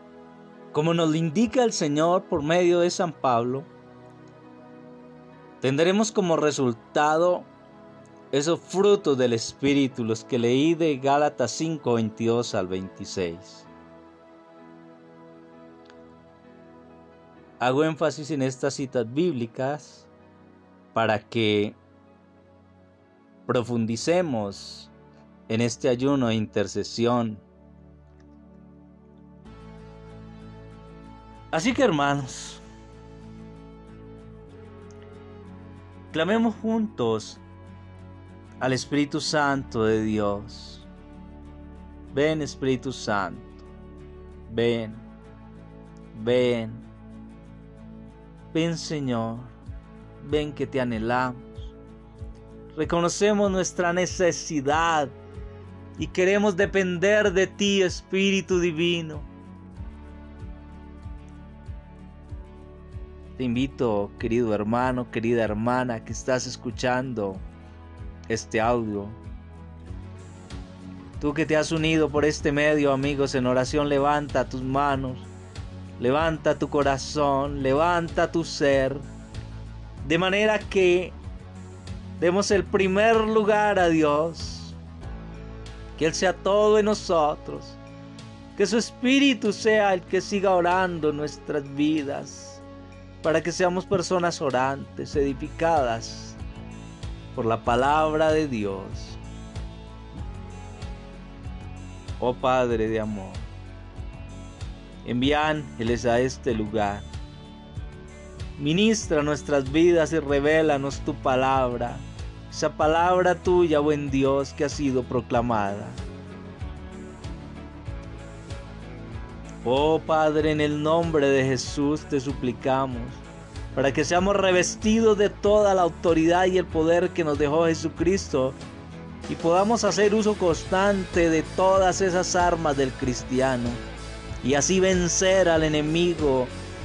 como nos lo indica el Señor por medio de San Pablo, tendremos como resultado esos frutos del Espíritu, los que leí de Gálatas 5, 22 al 26. Hago énfasis en estas citas bíblicas para que profundicemos en este ayuno de intercesión. Así que hermanos, clamemos juntos al Espíritu Santo de Dios. Ven Espíritu Santo, ven, ven. Ven Señor, ven que te anhelamos. Reconocemos nuestra necesidad y queremos depender de ti, Espíritu Divino. Te invito, querido hermano, querida hermana, que estás escuchando este audio. Tú que te has unido por este medio, amigos, en oración, levanta tus manos Levanta tu corazón, levanta tu ser, de manera que demos el primer lugar a Dios, que Él sea todo en nosotros, que su Espíritu sea el que siga orando nuestras vidas, para que seamos personas orantes, edificadas por la palabra de Dios. Oh Padre de amor. Envía ángeles a este lugar. Ministra nuestras vidas y revélanos tu palabra, esa palabra tuya, buen Dios, que ha sido proclamada. Oh Padre, en el nombre de Jesús te suplicamos, para que seamos revestidos de toda la autoridad y el poder que nos dejó Jesucristo, y podamos hacer uso constante de todas esas armas del cristiano y así vencer al enemigo